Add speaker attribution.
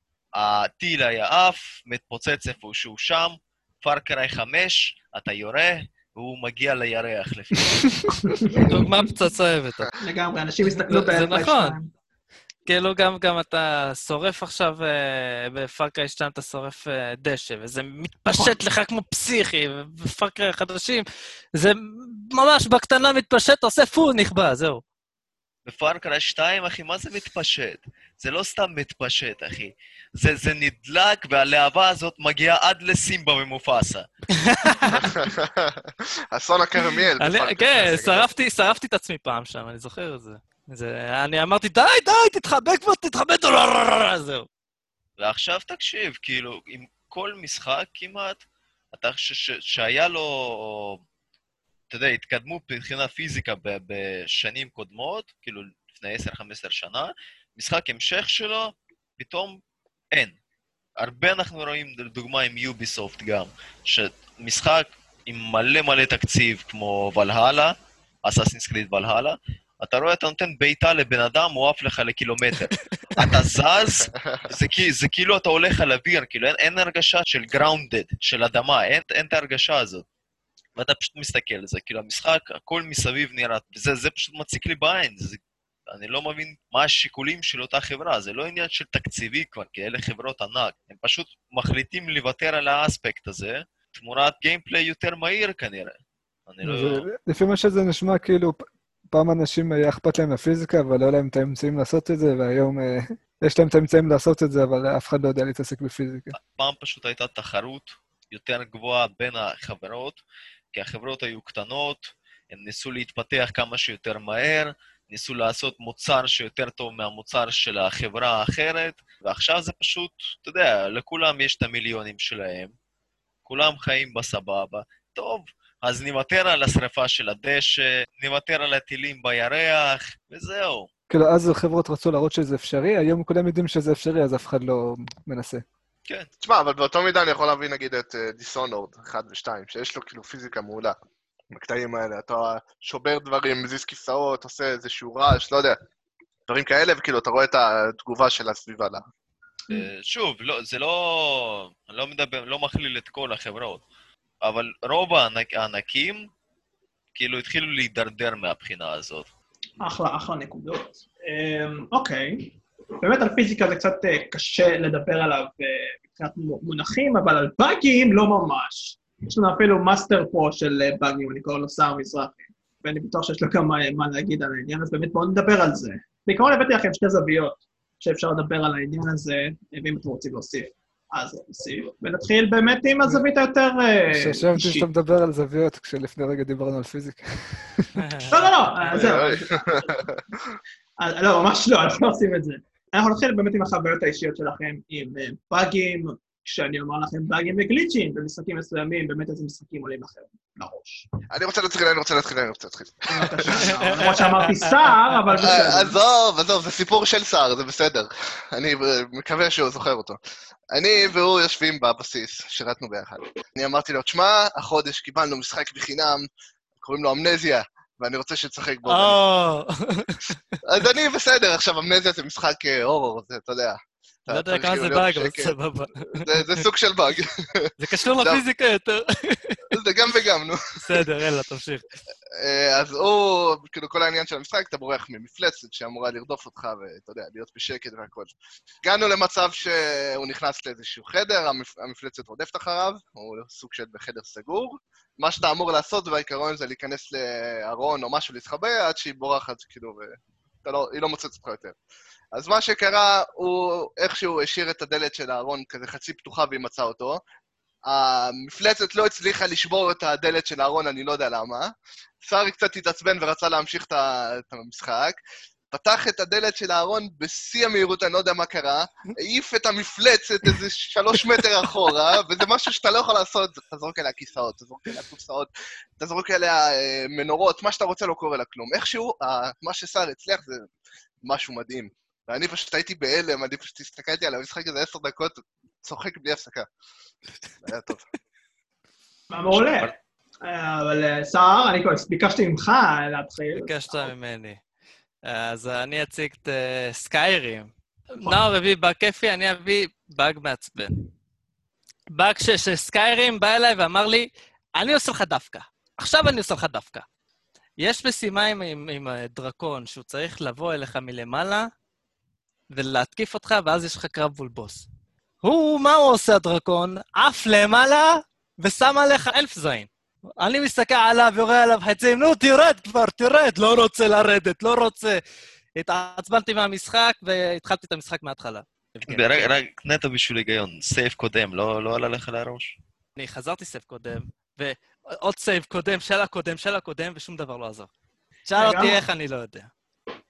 Speaker 1: הטיל היה עף, מתפוצץ איפשהו שם, פארקריי 5, אתה יורה, והוא מגיע לירח לפי
Speaker 2: דוגמה פצצה אוהבת.
Speaker 3: לגמרי, אנשים הסתכלו
Speaker 2: זה- זה
Speaker 3: ב-Half-Life
Speaker 2: נכון.
Speaker 3: 2.
Speaker 2: כאילו גם, גם אתה שורף עכשיו אה, בפארקריי 2, אתה שורף אה, דשא, וזה מתפשט לך כמו פסיכי, ובפארקריי החדשים, זה ממש בקטנה מתפשט, עושה פול, נכבה, זהו.
Speaker 1: בפארקריי 2, אחי, מה זה מתפשט? זה לא סתם מתפשט, אחי. זה, זה נדלק, והלהבה הזאת מגיעה עד לסימבה ומופסה.
Speaker 4: אסון הכרמיאל.
Speaker 2: כן, שרפתי את עצמי פעם שם, אני זוכר את זה. זה אני אמרתי, די, די, תתחבא כבר, תתחבא, זהו.
Speaker 1: ועכשיו תקשיב, כאילו, עם כל משחק כמעט, אתה ש- ש- שהיה לו, אתה יודע, התקדמות מבחינה פיזיקה ב- בשנים קודמות, כאילו לפני 10-15 שנה, משחק המשך שלו, פתאום אין. הרבה אנחנו רואים, לדוגמה עם יוביסופט גם, שמשחק עם מלא מלא תקציב כמו ולהלה, אסאסינס קריד ולהלה, אתה רואה, אתה נותן בעיטה לבן אדם, הוא עף לך לקילומטר. אתה זז, זה, זה כאילו אתה הולך על אוויר, כאילו אין, אין הרגשה של גראונדד, של אדמה, אין, אין את ההרגשה הזאת. ואתה פשוט מסתכל על זה, כאילו המשחק, הכל מסביב נראה, וזה זה פשוט מציק לי בעין, זה, אני לא מבין מה השיקולים של אותה חברה, זה לא עניין של תקציבי כבר, כי אלה חברות ענק, הם פשוט מחליטים לוותר על האספקט הזה, תמורת גיימפליי יותר מהיר כנראה. אני לא...
Speaker 5: לפי מה שזה נשמע, כאילו, פעם אנשים היה אכפת להם מהפיזיקה, אבל לא היה להם את האמצעים לעשות את זה, והיום אה, יש להם את האמצעים לעשות את זה, אבל אף אחד לא יודע להתעסק בפיזיקה.
Speaker 1: פעם פשוט הייתה תחרות יותר גבוהה בין החברות, כי החברות היו קטנות, הם ניסו להתפתח כמה שיותר מהר, ניסו לעשות מוצר שיותר טוב מהמוצר של החברה האחרת, ועכשיו זה פשוט, אתה יודע, לכולם יש את המיליונים שלהם, כולם חיים בסבבה. טוב, אז נוותר על השרפה של הדשא, נוותר על הטילים בירח, וזהו.
Speaker 5: כאילו, אז החברות רצו להראות שזה אפשרי, היום כולם יודעים שזה אפשרי, אז אף אחד לא מנסה.
Speaker 1: כן.
Speaker 4: תשמע, אבל באותו מידה אני יכול להביא נגיד את דיסונורד 1 ו-2, שיש לו כאילו פיזיקה מעולה. בקטעים האלה, אתה שובר דברים, מזיז כיסאות, עושה איזשהו רעש, לא יודע. דברים כאלה, וכאילו, אתה רואה את התגובה של הסביבה לה.
Speaker 1: אה, שוב, לא, זה לא... אני לא מדבר, לא מכליל את כל החברות, אבל רוב הענק, הענקים כאילו התחילו להידרדר מהבחינה הזאת.
Speaker 3: אחלה, אחלה נקודות. אמ, אוקיי. באמת על פיזיקה זה קצת אה, קשה לדבר עליו אה, מבחינת מו- מונחים, אבל על באגים לא ממש. יש לנו אפילו מאסטר פה של אה, באגים, אני קורא לו סער מזרחי, ואני בטוח שיש לו אה, מה להגיד על העניין, אז באמת בואו נדבר על זה. בעיקרון הבאתי לכם שתי זוויות שאפשר לדבר על העניין הזה, ואם אתם רוצים להוסיף. אז ונתחיל באמת עם הזווית היותר אה,
Speaker 5: חשבתי
Speaker 3: אישית.
Speaker 5: שאתה מדבר על זוויות, כשלפני רגע דיברנו על פיזיקה.
Speaker 3: לא, לא, לא, אה, זהו. אה, לא, ממש לא, אנחנו לא עושים את זה. אנחנו נתחיל באמת עם החוויות האישיות שלכם, עם באגים, כשאני אומר לכם באגים וגליצ'ים במשחקים מסוימים, באמת איזה משחקים עולים לכם לראש.
Speaker 4: אני רוצה להתחיל, אני רוצה להתחיל, אני רוצה להתחיל.
Speaker 3: למרות שאמרתי שר, אבל
Speaker 4: אה,
Speaker 3: בסדר.
Speaker 4: עזוב, עזוב, זה סיפור של שר, זה בסדר. אני אה, מקווה שהוא זוכר אותו. אני והוא יושבים בבסיס, שירתנו ביחד. אני אמרתי לו, תשמע, החודש קיבלנו משחק בחינם, קוראים לו אמנזיה, ואני רוצה שתשחק בו. אז אני בסדר, עכשיו אמנזיה זה משחק אה, הורור, זה, אתה יודע.
Speaker 2: לא יודע כמה זה באג, אבל. סבבה.
Speaker 4: זה- סוג של באג.
Speaker 2: זה קשור. לפיזיקה יותר.
Speaker 4: זה גם וגם, נו.
Speaker 2: בסדר, יאללה, תמשיך.
Speaker 4: אה, אז הוא, כאילו כל העניין של המשחק, אתה בורח ממפלצת שאמורה לרדוף אותך ואתה יודע, להיות בשקט והכל. הגענו למצב שהוא נכנס לאיזשהו חדר, המפ... המפלצת רודפת אחריו, הוא סוג של בחדר סגור. מה שאתה אמור לעשות בעיקרון זה להיכנס לארון או משהו להתחבא עד שהיא בורחת, כאילו, והיא לא, היא לא מוצאת אותך יותר. אז מה שקרה, הוא איכשהו השאיר את הדלת של הארון כזה חצי פתוחה והיא מצאה אותו. המפלצת לא הצליחה לשבור את הדלת של הארון, אני לא יודע למה. סארי קצת התעצבן ורצה להמשיך את המשחק. פתח את הדלת של הארון בשיא המהירות, אני לא יודע מה קרה, העיף את המפלצת איזה שלוש מטר אחורה, וזה משהו שאתה לא יכול לעשות, אתה זורק עליה כיסאות, אתה זורק עליה קופסאות, אתה זורק עליה אה, מנורות, מה שאתה רוצה לא קורה לה כלום. איכשהו, אה, מה שסאר הצליח זה משהו מדהים. ואני פשוט הייתי בהלם, אני פשוט הסתכלתי על המשחק הזה עשר דקות, צוחק בלי הפסקה. זה היה טוב.
Speaker 3: מעולה. אבל אה, סער, אני כבר ביקשתי ממך להתחיל.
Speaker 2: ביקשת ממני. אז אני אציג את אה, סקיירים. נאור הביא באג כיפי, אני אביא באג מעצבן. באג שסקיירים בא אליי ואמר לי, אני עושה לך דווקא. עכשיו אני עושה לך דווקא. יש משימה עם, עם, עם דרקון שהוא צריך לבוא אליך מלמעלה ולהתקיף אותך, ואז יש לך קרב מול בוס. הוא, מה הוא עושה, הדרקון? עף למעלה ושם עליך אלף זין. אני מסתכל עליו, יורה עליו חצים, נו, תרד כבר, תרד, לא רוצה לרדת, לא רוצה. התעצבנתי מהמשחק והתחלתי את המשחק מההתחלה.
Speaker 1: רק רק נטו בשביל היגיון, סייף קודם, לא לא עלה לך לראש?
Speaker 2: אני חזרתי סייב קודם, ועוד סייב קודם, של הקודם, של הקודם, ושום דבר לא עזר. שאל אותי. איך, אני לא יודע.